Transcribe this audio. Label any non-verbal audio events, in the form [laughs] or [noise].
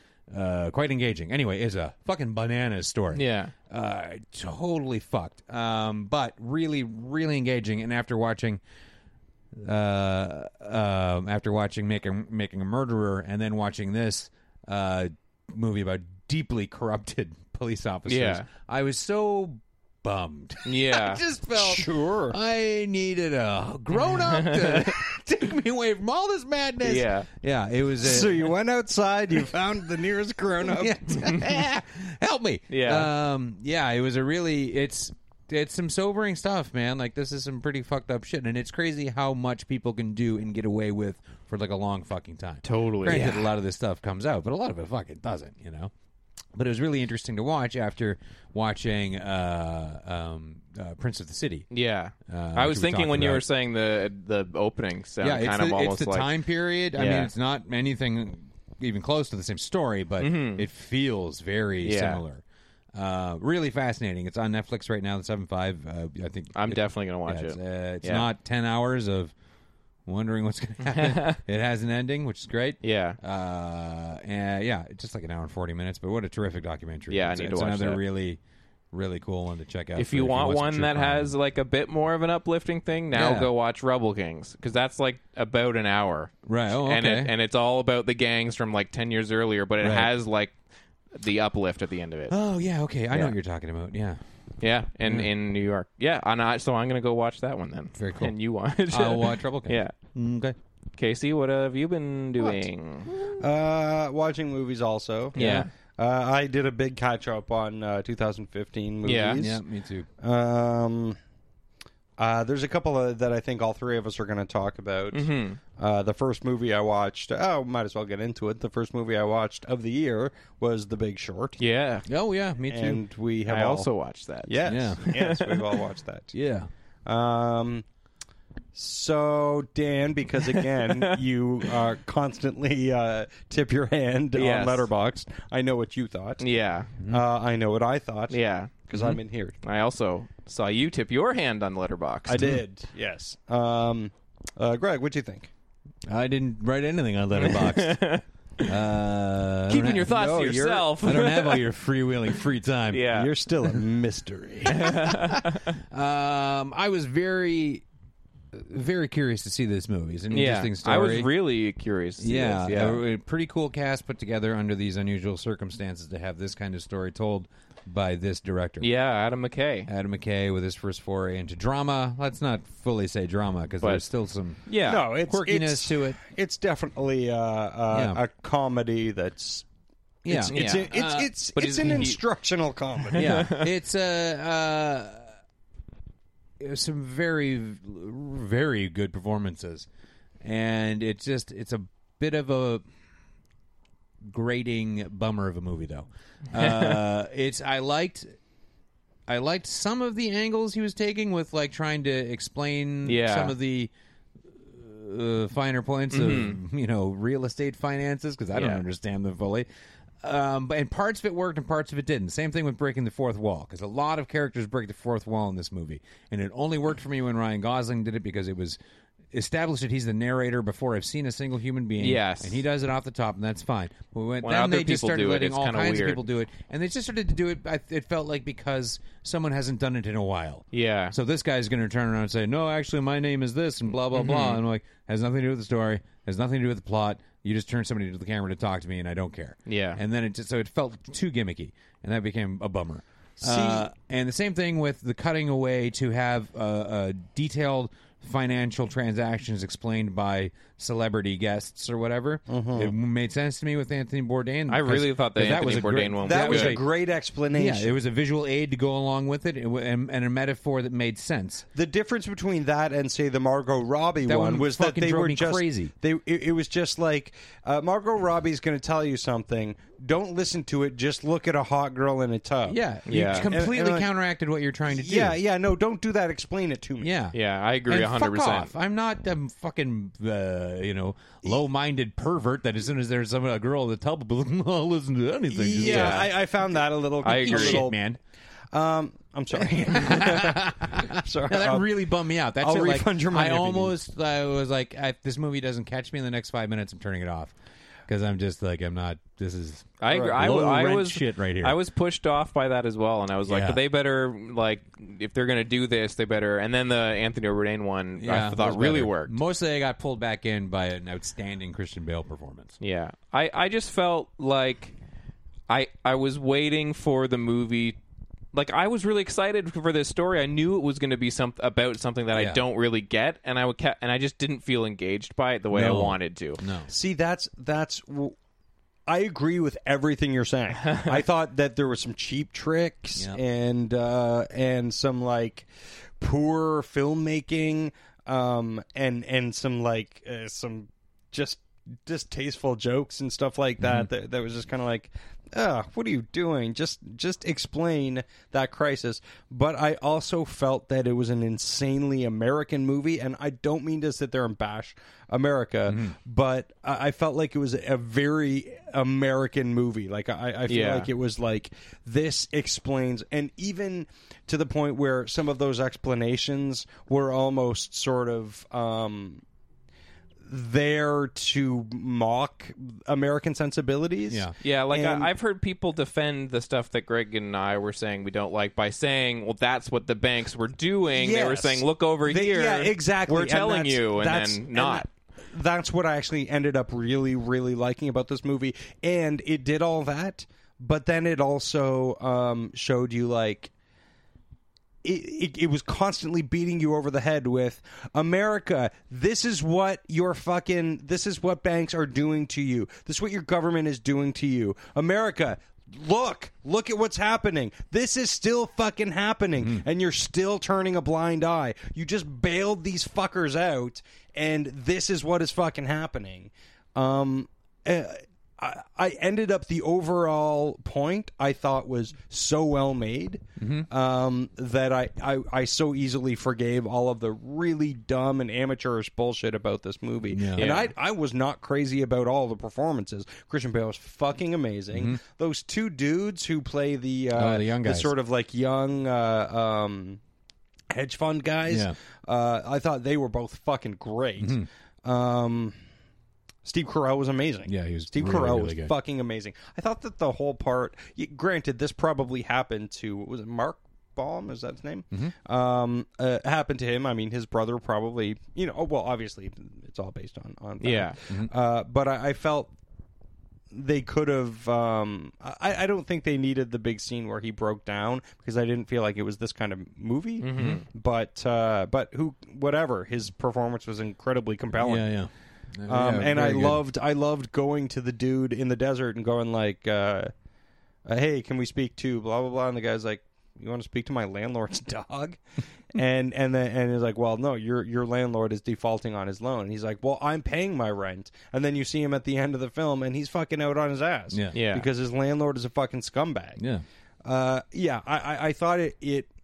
Uh, quite engaging. Anyway, it's a fucking bananas story Yeah. uh, totally fucked. Um, but really, really engaging. And after watching, uh, um, after watching making making a murderer, and then watching this uh, movie about deeply corrupted [laughs] police officers, Yeah. I was so bummed. Yeah. [laughs] I just felt Sure. I needed a grown up to take me away from all this madness. Yeah. yeah. It was a, [laughs] So you went outside, [laughs] you found the nearest grown [laughs] up. yeah. [laughs] Help me. Yeah. Um, yeah, it was a really it's it's some sobering stuff, man. Like this is some pretty fucked up shit and it's crazy how much people can do and get away with for like a long fucking time. Totally. Granted a lot of this stuff comes out, but a lot of it fucking doesn't, you know. But it was really interesting to watch after watching uh, um, uh, Prince of the City. Yeah. Uh, I which was we thinking talked when you about. were saying the the opening sound yeah, it's kind the, of almost it's the like time period. I mean, Yeah. it's not anything even close to the same story, but it feels very Mm-hmm. Yeah. similar. Uh, really fascinating. It's on Netflix right now. The seven five. Uh, I think I'm it- definitely gonna yeah, watch it's, it. Uh, it's Yeah. not ten hours of wondering what's going to [laughs] happen. it has an ending, which is great. Yeah. Uh, and yeah, it's just like an hour and forty minutes. But what a terrific documentary. Yeah, I it's, need to it's watch another that. really, really cool one to check out. if for- you want some one true that crime. has like a bit more of an uplifting thing, now Yeah. go watch Rebel Kings because that's like about an hour, Right, oh, And okay. it, and it's all about the gangs from like ten years earlier, but it Right. has like the uplift at the end of it. Oh yeah, okay. I know Yeah. what you're talking about. Yeah. yeah, in in New York. Yeah, and I, so I'm gonna go watch that one then. Very cool. Uh, [laughs] And you watch? I'll watch Rebel Kings. Yeah. Okay. Casey, what have you been doing? Uh, watching movies also. Yeah. Uh, I did a big catch up on uh, 2015 movies. Yeah. Yeah, me too. Um, uh, there's a couple of, that I think all three of us are going to talk about. Mm-hmm. Uh, the first movie I watched, oh, might as well get into it. The first movie I watched of the year was The Big Short. Yeah, Oh yeah, me too. And we have I all- also watched that. Yes. Yeah. yes, we've all [laughs] watched that. yeah. Um, so Dan, because again, you are constantly uh, tip your hand Yes. on Letterboxd. I know what you thought. yeah, Uh, I know what I thought. yeah. because I'm in here. I also saw you tip your hand on Letterbox. I did. yes. Um, uh, Greg, what'd you think? I didn't write anything on [laughs] Letterboxd. uh, I don't Keeping have- your thoughts no, to you're- yourself. I [laughs] don't have all your freewheeling free time. yeah, You're [laughs] still a mystery. Um, I was very, very curious to see this movie. It's an yeah. interesting story. I was really curious. To see yeah, this, yeah. a- a pretty cool cast put together under these unusual circumstances to have this kind of story told by this director. Yeah, Adam McKay. Adam McKay with his first foray into drama. Let's not fully say drama because But- there's still some Yeah. no, it's quirkiness it's, to it. It's definitely uh, uh, Yeah. a comedy that's. Yeah, It's it's Yeah. it's it's, Uh, it's, but an he- instructional comedy. yeah, it's uh, uh, some very, very good performances, and it's just it's a bit of a grating bummer of a movie though. Uh, it's I liked. I liked some of the angles he was taking with like trying to explain Yeah. some of the uh, finer points of you know real estate finances because I don't Mm-hmm. Yeah. understand them fully. Um, but and parts of it worked and parts of it didn't. Same thing with breaking the fourth wall because a lot of characters break the fourth wall in this movie, and it only worked for me when Ryan Gosling did it because it was established that he's the narrator before I've seen a single human being. Yes. and he does it off the top, and that's fine. But when, When then other they just people started do it, letting it's all kinda kinds of weird. people do it, and they just started to do it. I, it felt like because someone hasn't done it in a while. Yeah. So this guy's going to turn around and say, "No, actually, my name is this," and blah blah blah. Mm-hmm. And I'm like, has nothing to do with the story. Has nothing to do with the plot. You just turn somebody to the camera to talk to me, and I don't care. Yeah. And then it just so it felt too gimmicky, and that became a bummer. Uh, and the same thing with the cutting away to have uh, uh, detailed financial transactions explained by celebrity guests or whatever. It made sense to me with Anthony Bourdain. Mm-hmm. I really because- thought the because that Anthony was a Bourdain great- one was That was good. a great explanation. yeah, it was a visual aid to go along with it, it wa- and, and a metaphor that made sense. The difference between that and say the Margot Robbie That one, one was that fucking they drove were me just crazy. They it, it was just like uh, Margot Robbie's going to tell you something. Don't listen to it. Just look at a hot girl in a tub. Yeah, Yeah. uh, you completely And- and, like- counteracted what you're trying to do. yeah, yeah. No, don't do that. Explain it to me. yeah, Yeah, I agree And 100%. Fuck off! I'm not a fucking uh, you know low-minded pervert that as soon as there's some a girl in the tub, [laughs] I'll listen to anything. Just Yeah, like, I, I found that a little. I a agree. little- shit, man. Um, I'm [laughs] sorry. [laughs] sorry. No, that I'll- really bummed me out. That's I'll it, like, refund your money I if you need. almost I was like, if this movie doesn't catch me in the next five minutes, I'm turning it off because I'm just like, I'm not. This is I, agree. I, w- low I rent was shit right here. I was pushed off by that as well, and I was like, Yeah. "But they better like if they're going to do this, they better." And then the Anthony Bourdain one, Yeah, I it was thought really better. worked. Mostly, I got pulled back in by an outstanding Christian Bale performance. Yeah. I, I just felt like I I was waiting for the movie like I was really excited for this story. I knew it was going to be some about something that I Yeah. don't really get and I would ca- and I just didn't feel engaged by it the way I No. wanted to. No. [laughs] See, that's that's. w- I agree with everything you're saying. I thought that there were some cheap tricks and uh, and some like poor filmmaking um, and and some like uh, some just distasteful jokes and stuff like that. That, that was just kind of like. Uh, what are you doing? Just just explain that crisis. But I also felt that it was an insanely American movie, and I don't mean to sit there and bash America, but I, I felt like it was a very American movie. Like I, I feel Yeah. like it was like this explains, and even to the point where some of those explanations were almost sort of. Um, there to mock American sensibilities. Yeah. Yeah, like And- I, I've heard people defend the stuff that Greg and I were saying we don't like by saying, "Well, that's what the banks were doing." They were Yes. saying, "Look over They- here." Yeah, exactly. We're And telling that's- you, and that's- then not. and that's what I actually ended up really, really liking about this movie, and it did all that, but then it also um, showed you like it, it, it was constantly beating you over the head with America. This is what your fucking. This is what banks are doing to you. This is what your government is doing to you. America, look, look at what's happening. This is still fucking happening, and you're still turning a blind eye. You just bailed these fuckers out, and this is what is fucking happening. Um, uh, I, I ended up the overall point I thought was so well made Mm-hmm. um, that I, I, I so easily forgave all of the really dumb and amateurish bullshit about this movie. And I, I was not crazy about all the performances. Christian Bale was fucking amazing. Those two dudes who play the, uh, Mm-hmm. Oh, the young guys. sort of like young. Uh, um, hedge fund guys. Yeah. Mm-hmm. Uh, I thought they were both fucking great. Um, Steve Carell was amazing. Yeah, he was Steve really, Carell really was good. fucking amazing. I thought that the whole part. y- Granted, this probably happened to was it Mark Baum? Is that his name? Mm-hmm. Um, uh, happened to him. I mean, his brother probably. You know, oh, well, obviously, it's all based on on. fact. Yeah. Mm-hmm. Uh, but I, I felt they could have. Um, I, I don't think they needed the big scene where he broke down because I didn't feel like it was this kind of movie. Mm-hmm. But uh, but who whatever his performance was incredibly compelling. Yeah, yeah. Um, Yeah, and I very good. loved I loved going to the dude in the desert and going like, uh, uh, "Hey, can we speak to blah blah blah?" And the guy's like, "You want to speak to my landlord's [laughs] dog?" and and then and he's like, "Well, no, your your landlord is defaulting on his loan." And he's like, "Well, I'm paying my rent." And then you see him at the end of the film, and he's fucking out on his ass, Yeah. Yeah. because his landlord is a fucking scumbag. Yeah. Uh, yeah, I, I, I thought it, it.